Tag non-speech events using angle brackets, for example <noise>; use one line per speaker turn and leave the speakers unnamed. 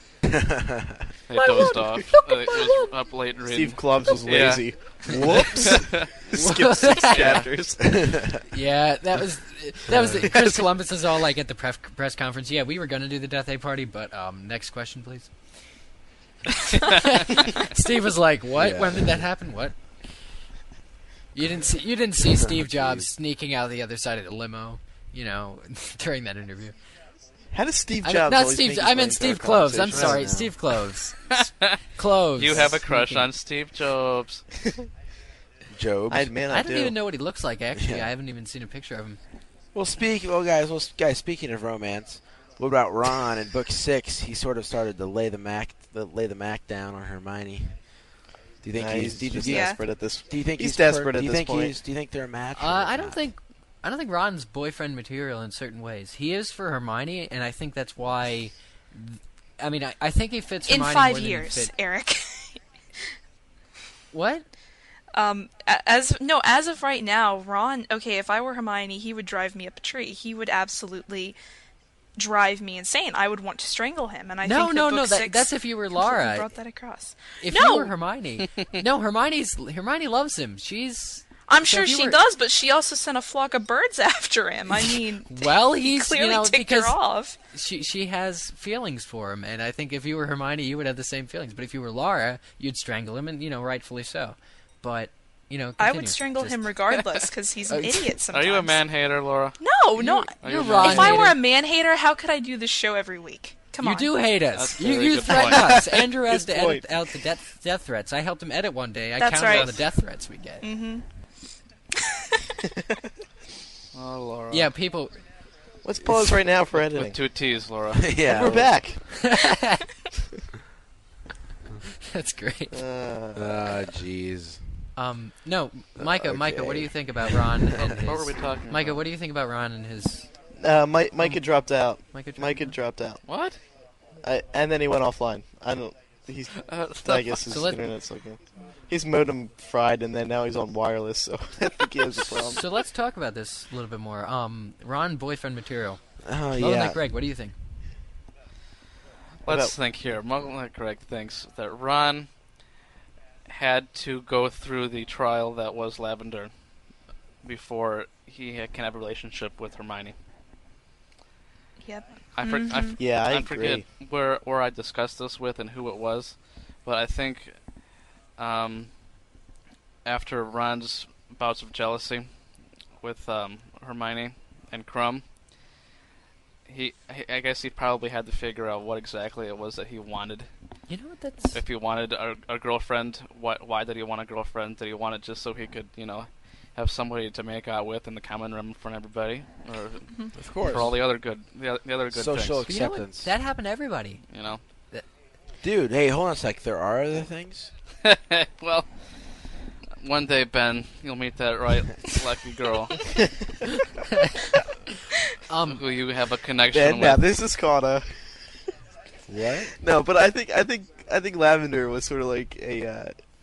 <laughs>
they
My
dozed
lord,
off.
look
They
at my
was up late reading.
Steve Clubs was
Yeah.
lazy.
<laughs>
Whoops. <laughs> Skip
<laughs>
six chapters. Uh,
Yeah, that was that was
<laughs>
Chris Columbus is all like at the pref- press conference. Yeah, we were gonna do the death day party, but um, next
<laughs>
question, please. <laughs> Steve was like, "What? When did that happen? What?" You didn't see you didn't
<laughs>
see Steve Jobs sneaking out the other side of the limo, you know, <laughs> during that interview.
How does Steve
I
Jobs?
mean, not
always
Steve.
make his
I
way into our
meant Steve Cloves. I'm
conversations?
sorry,
I don't know.
Steve Cloves.
<laughs>
Cloves.
You have a crush
Sneaking.
on Steve Jobs.
Jobs.
<laughs> I man, I,
I don't
do.
even know what he looks like. Actually,
Yeah.
I haven't even seen a picture of him.
Well, speak. Well, guys. Well, s- guys. Speaking of romance, what about Ron in book six? He sort of started to lay the mac, the, lay the mac down on Hermione. Do you think
Nah,
he's?
he's
Do you,
just
do you-
yeah.
desperate at this.
do you think
He's
he's, per-
desperate at
do you
this
think
point.
he's- do you think they're a match?
Uh,
or
I don't
not?
think I don't think Ron's boyfriend material in certain ways. He is for Hermione, and I think that's why. I mean, I, I think he fits
in
Hermione
five
more than he
years,
fit-
Eric.
<laughs> What?
Um, a- as no, as of right now, Ron. Okay, if I were Hermione, he would drive me up a tree. He would absolutely drive me insane. I would want to strangle him. And I
No,
think
no,
that book
no, that-
six
that's if you were
completely
Laura.
Brought that across.
If
no,
you were Hermione, <laughs> no, Hermione's Hermione loves him. She's
I'm
so
sure
if you
she
were-
does, but she also sent a flock of birds <laughs> after him. I mean,
well,
he
he's
clearly
you know
ticked
because
her off.
she she has feelings for him, and I think if you were Hermione, you would have the same feelings. But if you were Laura, you'd strangle him, and you know, rightfully so. But you
I
know, continue.
would strangle
<laughs>
Just-
him regardless because he's an
Oh,
idiot.
Are
Sometimes.
you a man hater, Laura?
No, no.
Are
You're
you
Ron
if I were
hater.
a man hater, how could I do this show every week? Come
You
on.
do hate us.
That's
You,
very
you
good
threaten
point.
us. Andrew has
Good
to
point.
edit out the death, death threats. I helped him edit one day. I
That's
counted all
right. Mm-hmm.
the death threats we get.
Oh, Laura.
Yeah, people.
Let's pause right now for editing.
With two T's, Laura.
<laughs>
yeah.
We're back.
<laughs> That's great.
Uh,
Oh,
Ah,
jeez.
Um, no, Micah, Micah, what do
okay.
you think about Ron and his?
<laughs> What were we talking
Micah,
about?
what do you think about Ron and his?
uh, Mike, Micah dropped out.
Micah, Jordan?
Micah dropped out,
What?
I, and then he went offline. I don't. He's.
Uh,
I guess his
So let-
internet's okay. His modem fried, and then now he's on wireless, so <laughs> I think he has a problem.
So let's talk about this a little bit more. Um, Ron boyfriend material.
Oh
Other than that,
yeah.
Greg, what do you think?
Let's think here. Muggle Greg thinks that Ron had to go through the trial that was Lavender before he ha- can have a relationship with Hermione.
Yep. Mm-hmm.
I, for,
Mm-hmm.
I, f-
Yeah, I
forget where where I discussed this with and who it was, but I think um, after Ron's bouts of jealousy with um, Hermione and Crumb, he he- I guess he probably had to figure out what exactly it was that he wanted
You know what? That's
if he wanted a, a girlfriend, why, why did he want a girlfriend? Did he want it just so he could, you know, have somebody to make out with in the common room in front of everybody, or
Mm-hmm.
Of
for all the other good, the, oth- the other good
Social
things?
you know what?
acceptance.
That happened to everybody.
You know.
Dude, hey, hold on a sec. There are other things.
<laughs> well, one day, Ben, you'll meet that
<laughs>
right lucky girl
Um,
who you have a connection
Ben,
with.
now this is caught a.
<laughs>
What?
No, but I think I think I think Lavender was sort of like a uh,